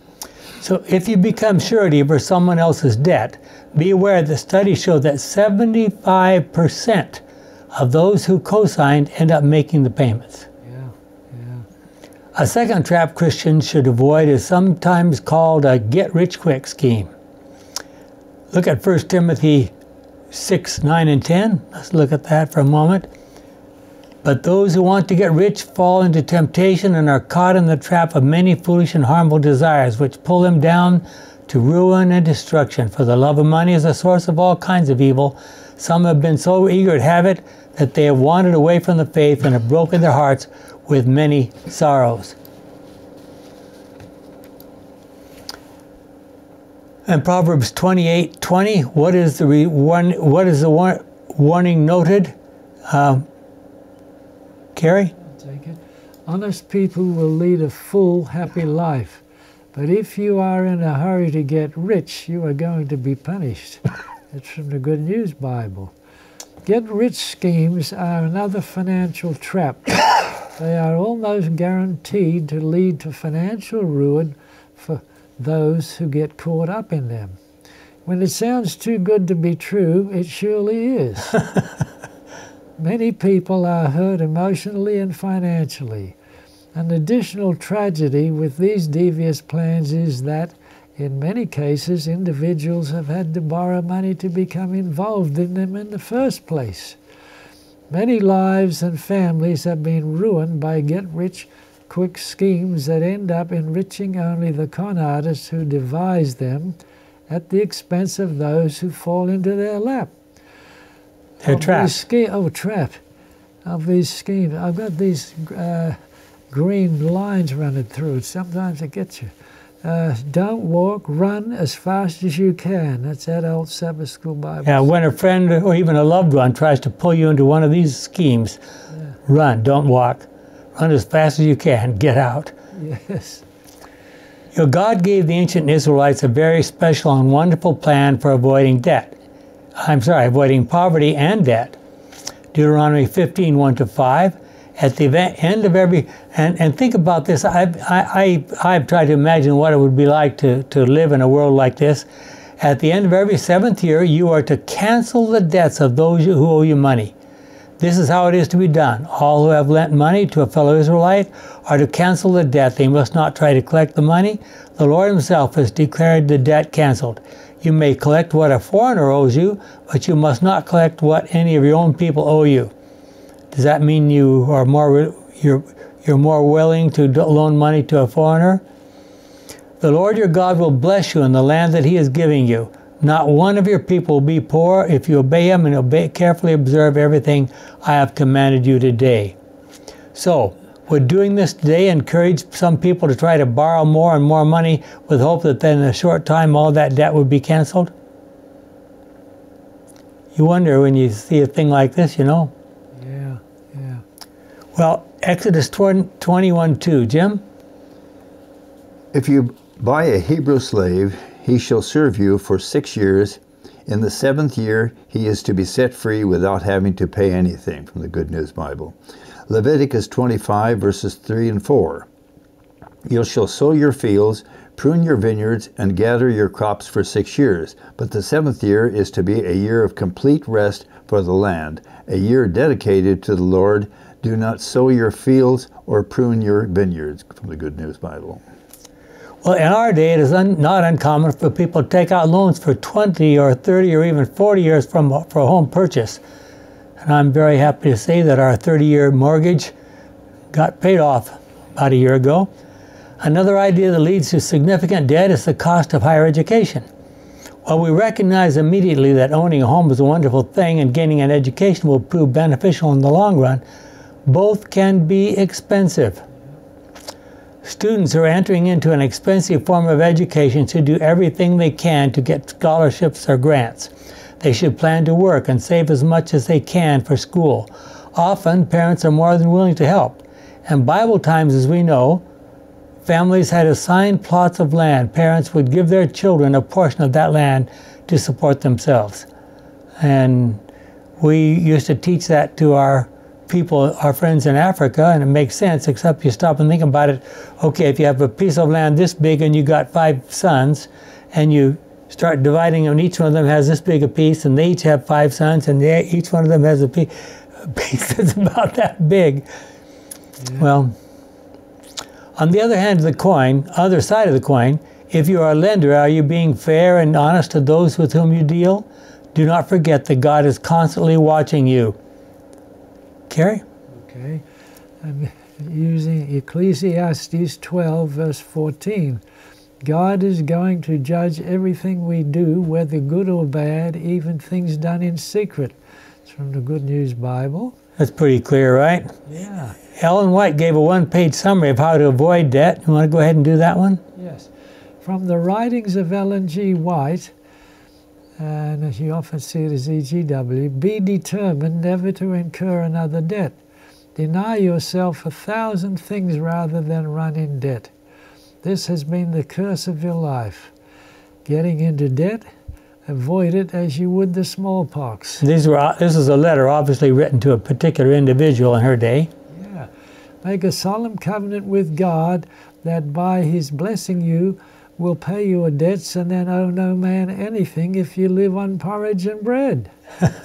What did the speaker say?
So if you become surety for someone else's debt, be aware that studies show that 75% of those who co-signed end up making the payments. Yeah. Yeah. A second trap Christians should avoid is sometimes called a get-rich-quick scheme. Look at 1 Timothy 6, 9, and 10. Let's look at that for a moment. But those who want to get rich fall into temptation and are caught in the trap of many foolish and harmful desires, which pull them down to ruin and destruction. For the love of money is a source of all kinds of evil. Some have been so eager to have it that they have wandered away from the faith and have broken their hearts with many sorrows. And Proverbs 28 20, what is the, re, one, what is the war, warning noted? Um, Carrie? I'll take it. Honest people will lead a full, happy life. But if you are in a hurry to get rich, you are going to be punished. It's from the Good News Bible. Get rich schemes are another financial trap. they are almost guaranteed to lead to financial ruin for those who get caught up in them. When it sounds too good to be true, it surely is. Many people are hurt emotionally and financially. An additional tragedy with these devious plans is that, in many cases, individuals have had to borrow money to become involved in them in the first place. Many lives and families have been ruined by get rich quick schemes that end up enriching only the con artists who devise them at the expense of those who fall into their lap. They're trapped. ske- oh, trap. Of these schemes. I've got these uh, green lines running through it. Sometimes it gets you. Uh, don't walk, run as fast as you can. That's adult Sabbath School Bible. Yeah, when a friend or even a loved one tries to pull you into one of these schemes, run, don't walk. Run as fast as you can, get out. Yes. You know, God gave the ancient Israelites a very special and wonderful plan for avoiding debt. I'm sorry, avoiding poverty and debt. Deuteronomy 15, 1 to 5. At the event, end of every, and, and think about this, I've, I, I, I've tried to imagine what it would be like to, to live in a world like this. At the end of every seventh year, you are to cancel the debts of those who owe you money. This is how it is to be done. All who have lent money to a fellow Israelite are to cancel the debt. They must not try to collect the money. The Lord Himself has declared the debt canceled. You may collect what a foreigner owes you, but you must not collect what any of your own people owe you. Does that mean you are more you're you're more willing to loan money to a foreigner? The Lord your God will bless you in the land that He is giving you. Not one of your people will be poor if you obey him and obey, carefully observe everything I have commanded you today. So, would doing this today encourage some people to try to borrow more and more money with hope that then in a short time all that debt would be canceled? You wonder when you see a thing like this, you know? Yeah, yeah. Well, Exodus 21 2. Jim? If you buy a Hebrew slave, he shall serve you for six years. In the seventh year, he is to be set free without having to pay anything from the Good News Bible. Leviticus 25, verses 3 and 4. You shall sow your fields, prune your vineyards, and gather your crops for six years. But the seventh year is to be a year of complete rest for the land, a year dedicated to the Lord. Do not sow your fields or prune your vineyards, from the Good News Bible. Well, in our day, it is un, not uncommon for people to take out loans for 20 or 30 or even 40 years from, for a home purchase. And I'm very happy to say that our 30 year mortgage got paid off about a year ago. Another idea that leads to significant debt is the cost of higher education. While we recognize immediately that owning a home is a wonderful thing and gaining an education will prove beneficial in the long run, both can be expensive. Students are entering into an expensive form of education should do everything they can to get scholarships or grants. They should plan to work and save as much as they can for school. Often, parents are more than willing to help. In Bible times, as we know, families had assigned plots of land. Parents would give their children a portion of that land to support themselves. And we used to teach that to our people, our friends in Africa, and it makes sense, except you stop and think about it. Okay, if you have a piece of land this big and you got five sons, and you start dividing them, each one of them has this big a piece, and they each have five sons, and they, each one of them has a piece, a piece that's about that big. Yeah. Well, on the other hand of the coin, other side of the coin, if you are a lender, are you being fair and honest to those with whom you deal? Do not forget that God is constantly watching you. Carrie? Okay. I'm using Ecclesiastes 12, verse 14. God is going to judge everything we do, whether good or bad, even things done in secret. It's from the Good News Bible. That's pretty clear, right? Yeah. Ellen White gave a one page summary of how to avoid debt. You want to go ahead and do that one? Yes. From the writings of Ellen G. White, and as you often see it as EGW, be determined never to incur another debt. Deny yourself a thousand things rather than run in debt. This has been the curse of your life. Getting into debt, avoid it as you would the smallpox. These were, uh, this is a letter obviously written to a particular individual in her day. Yeah. Make a solemn covenant with God that by his blessing you, will pay your debts and then owe no man anything if you live on porridge and bread.